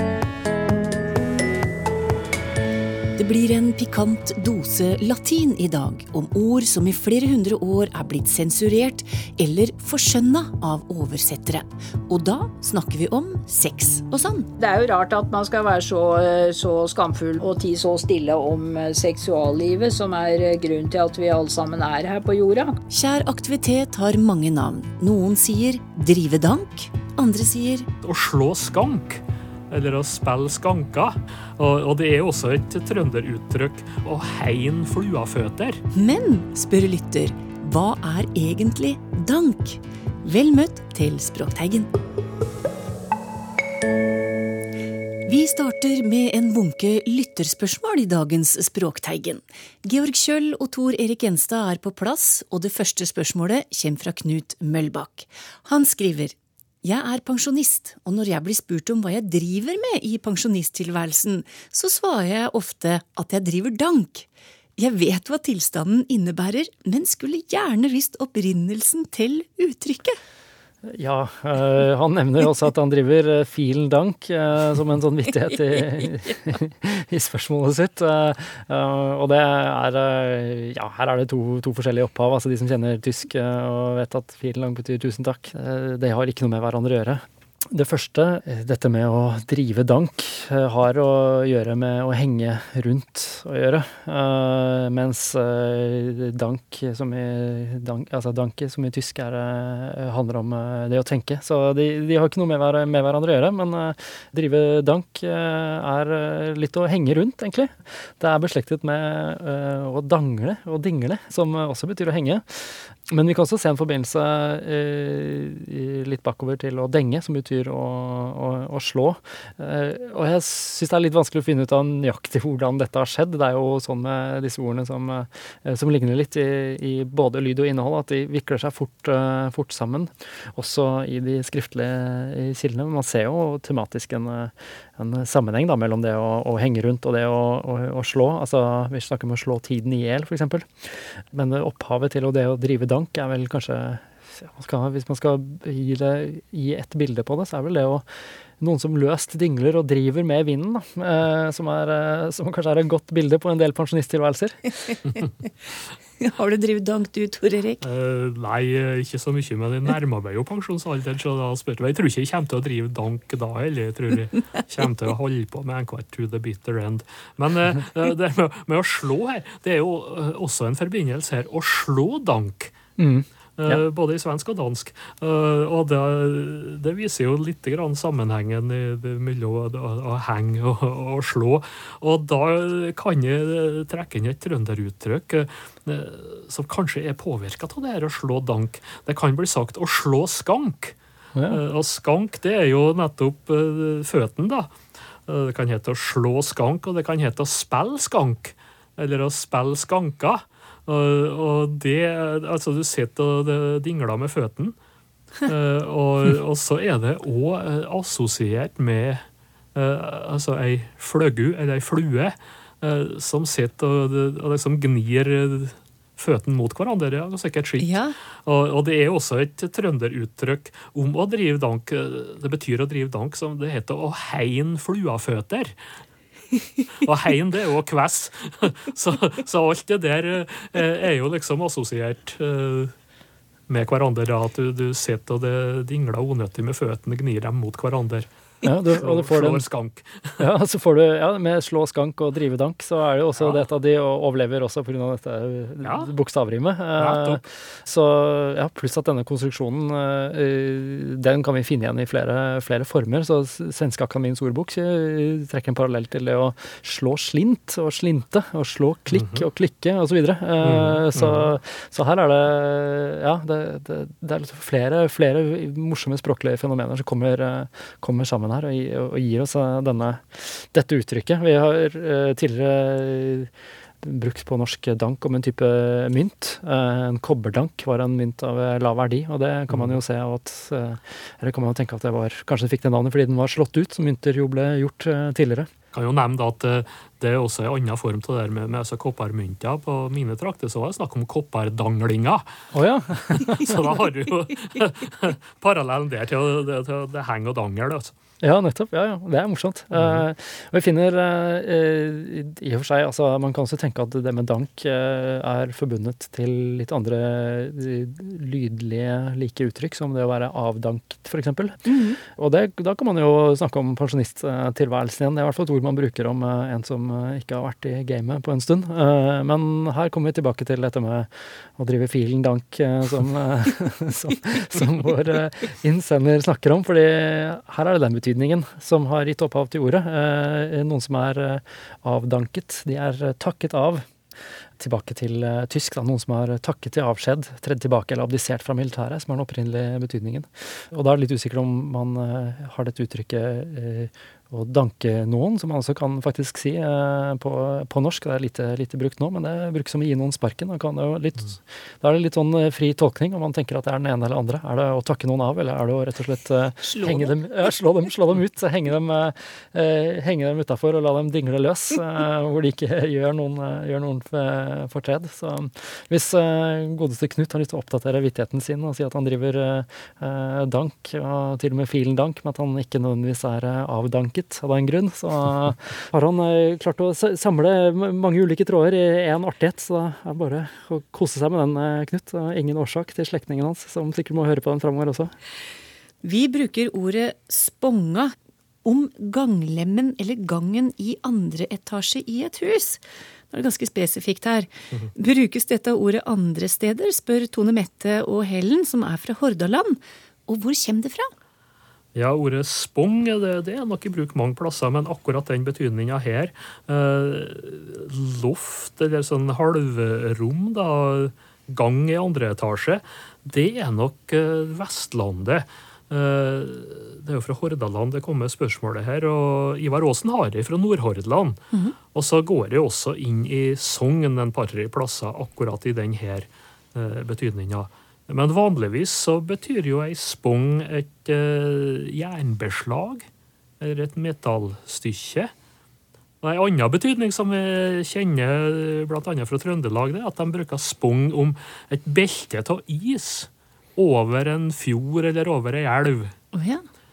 Blir en pikant dose latin i dag, om ord som i flere hundre år er blitt sensurert eller forskjønna av oversettere. Og da snakker vi om sex og sånn. Det er jo rart at man skal være så, så skamfull og tie så stille om eh, seksuallivet, som er eh, grunnen til at vi alle sammen er her på jorda. Kjær aktivitet har mange navn. Noen sier drive dank, andre sier å slå skank, eller å spille skanker. Og, og det er også et trønderuttrykk å hegne fluaføtter. Men, spør lytter, hva er egentlig dank? Vel møtt til Språkteigen. Vi starter med en bunke lytterspørsmål i dagens Språkteigen. Georg Kjøll og Tor Erik Gjenstad er på plass, og det første spørsmålet kommer fra Knut Møllbakk. Han skriver jeg er pensjonist, og når jeg blir spurt om hva jeg driver med i pensjonisttilværelsen, så svarer jeg ofte at jeg driver dank. Jeg vet hva tilstanden innebærer, men skulle gjerne visst opprinnelsen til uttrykket. Ja, øh, han nevner også at han driver øh, filen dank øh, som en sånn vittighet i, i spørsmålet sitt. og det er Ja, her er det to, to, forskjellige opphav. Altså de som kjenner tysk og vet at filen dank betyr tusen takk, det har ikke noe med hverandre å gjøre. Det første, dette med å drive dank, har å gjøre med å henge rundt å gjøre. Uh, mens uh, dank, som i, dank, altså danke, som i tysk, er, handler om det å tenke. Så de, de har ikke noe med, hver, med, hverandre å gjøre. Men drive dank er litt å henge rundt, egentlig. Det er beslektet med å dangle og dingle, som også betyr å henge. Men vi kan også se en forbindelse litt bakover til å denge, som betyr å, å, å slå. Eh, og jeg syns det er litt vanskelig å finne ut av nøyaktig hvordan dette har skjedd. Det er jo sånn med disse ordene som, eh, som ligner litt i, i, både lyd og innhold, at de vikler seg fort, eh, fort sammen. Også i de skriftlige kildene. Man ser jo tematisk en, en sammenheng da, mellom det å, å, henge rundt og det å, å, slå. Altså, vi snakker om å slå tiden i hjel, f.eks. Men opphavet til det å drive dank er vel kanskje hvis man skal gi, det, gi et bilde på det, så er vel det å noen som løst dingler og driver med vinden, da, eh, som, er, eh, som, kanskje er et godt bilde på en del pensjonisttilværelser. Har du drevet dank du, Tor Erik? Uh, nei, ikke så mye, men jeg nærmer meg jo pensjonsalderen, så da spør jeg. Jeg tror ikke jeg kommer til å drive dank da heller. Jeg tror jeg kommer til å holde på med enhver to the bitter end. Men uh, det med, med, å slå her, det er jo også en forbindelse her. Å slå dank. Mm. Ja. Eh, både i svensk og dansk. Eh, og det, det viser jo litt grann sammenhengen mellom å, henge og, og, slå. Og da kan jeg trekke inn et trønderuttrykk eh, som kanskje er påvirka av det her å slå dank. Det kan bli sagt å slå skank. Ja. Og skank, det er jo nettopp føttene, da. Det kan hete å slå skank, og det kan hete å spille skank. Eller å spille skanker. Og, og det Altså, du sitter og dingler med føttene. uh, og, og, så er det òg uh, eh, assosiert med uh, altså ei fløgu, eller ei flue, som sitter og, og liksom gnir føttene mot hverandre. Ja, sikkert skitt. Ja. Og, og, det er også et trønderuttrykk om å drive dank. Det betyr å drive dank som det heter å heine fluaføtter. Og hein, det er jo kvess. Så, så, alt det der eh, er jo liksom assosiert eh, med hverandre. At du, du sitter og det dingler unødig med føttene, gnir dem mot hverandre. Ja, du, og du får den, skank. Ja, så får du, ja, Med slå skank og drive dank, så er det jo også ja. dette de overlever også pga. dette ja. bokstavrimet. Ja, så ja, Pluss at denne konstruksjonen eh, den kan vi finne igjen i flere, flere former. Så Svenske Akademiens ordbok trekker en parallell til det å slå slint og slinte, og slå klikk mm -hmm. og klikke osv. Så, videre. mm så, så her er det ja, det, det, det er liksom flere, flere morsomme språklige fenomener som kommer, kommer sammen sammen her og, og gir oss eh, denne, dette uttrykket. Vi har uh, tidligere brukt på norsk dank om en type mynt. En kobberdank var en mynt av lav verdi, og det kan man jo se av at Eller kan man jo tenke at det var Kanskje det fikk det navnet fordi den var slått ut, som mynter jo ble gjort tidligere. Jeg kan jo nevne at det er også en annen form til det der med, med altså koppermynter. På mine trakter så var det snakk om kopperdanglinga. Oh, ja. så da har du jo parallellen der til, til, til det heng og dangel. altså. Ja, nettopp. Ja, ja. Det er morsomt. Mm. Uh, og vi finner uh, i og for seg altså Man kan også tenke at det med dank uh, er forbundet til litt andre lydlige like uttrykk, som det å være avdanket, f.eks. Mm. Og det, da kan man jo snakke om pensjonisttilværelsen igjen. Det er i hvert fall et ord man bruker om en som ikke har vært i gamet på en stund. men her kommer vi tilbake til dette med å drive filen dank, som, som, som, vår innsender snakker om. fordi her er det den betydningen betydningen som har gitt opphav til ordet. Eh, noen som er eh, avdanket. De er eh, takket av. Tilbake til tysk, da, noen som har takket til avskjed, tredd tilbake eller abdisert fra militæret, som er den opprinnelige betydningen. Og da er det litt usikkert om man har dette uttrykket å danke noen, som man også kan faktisk si eh, på, på, norsk. Det er lite, lite, brukt nå, men det brukes som å gi noen sparken. Litt, mm. Da er det litt sånn eh, fri tolkning, om man tenker at det er den ene eller andre. Er det å takke noen av, eller er det å rett og slett slå, henge dem. Dem, ja, slå, dem, slå dem ut? Henge dem, eh, henge dem utafor og la dem dingle løs, hvor de ikke gjør noen, gjør noen fortred. Så hvis godeste Knut har lyst til å oppdatere vittigheten sin og si at han driver dank, og til og med filen dank, men at han ikke nødvendigvis er avdanket vellykket av den grunn. Så har han eh, klart å samle mange ulike tråder i én artighet. Så det er bare å kose seg med den, eh, Knut. Ingen årsak til slektningen hans, som sikkert må høre på den framover også. Vi bruker ordet sponga om ganglemmen eller gangen i andre etasje i et hus. Det er ganske spesifikt her. Mhm. Brukes dette ordet andre steder, spør Tone Mette og Helen, som er fra Hordaland. Og hvor kommer det fra? Ja, ordet spong det, det er nok i bruk mange plasser, men akkurat den betydninga her, eh, loft eller sånn halvrom, da, gang i andre etasje, det er nok eh, Vestlandet. Eh, det er jo fra Hordaland det kommer spørsmålet her, og Ivar Aasen har det fra Nordhordland. Mm -hmm. Og så går det også inn i Sogn en par-tre plasser akkurat i denne eh, betydninga. Men vanligvis så betyr jo ei spong et uh, jernbeslag, eller et metallstykke. Og En annen betydning som vi kjenner bl.a. fra Trøndelag, det er at de bruker spong om et belte av is over en fjord eller over ei elv. Oh, ja.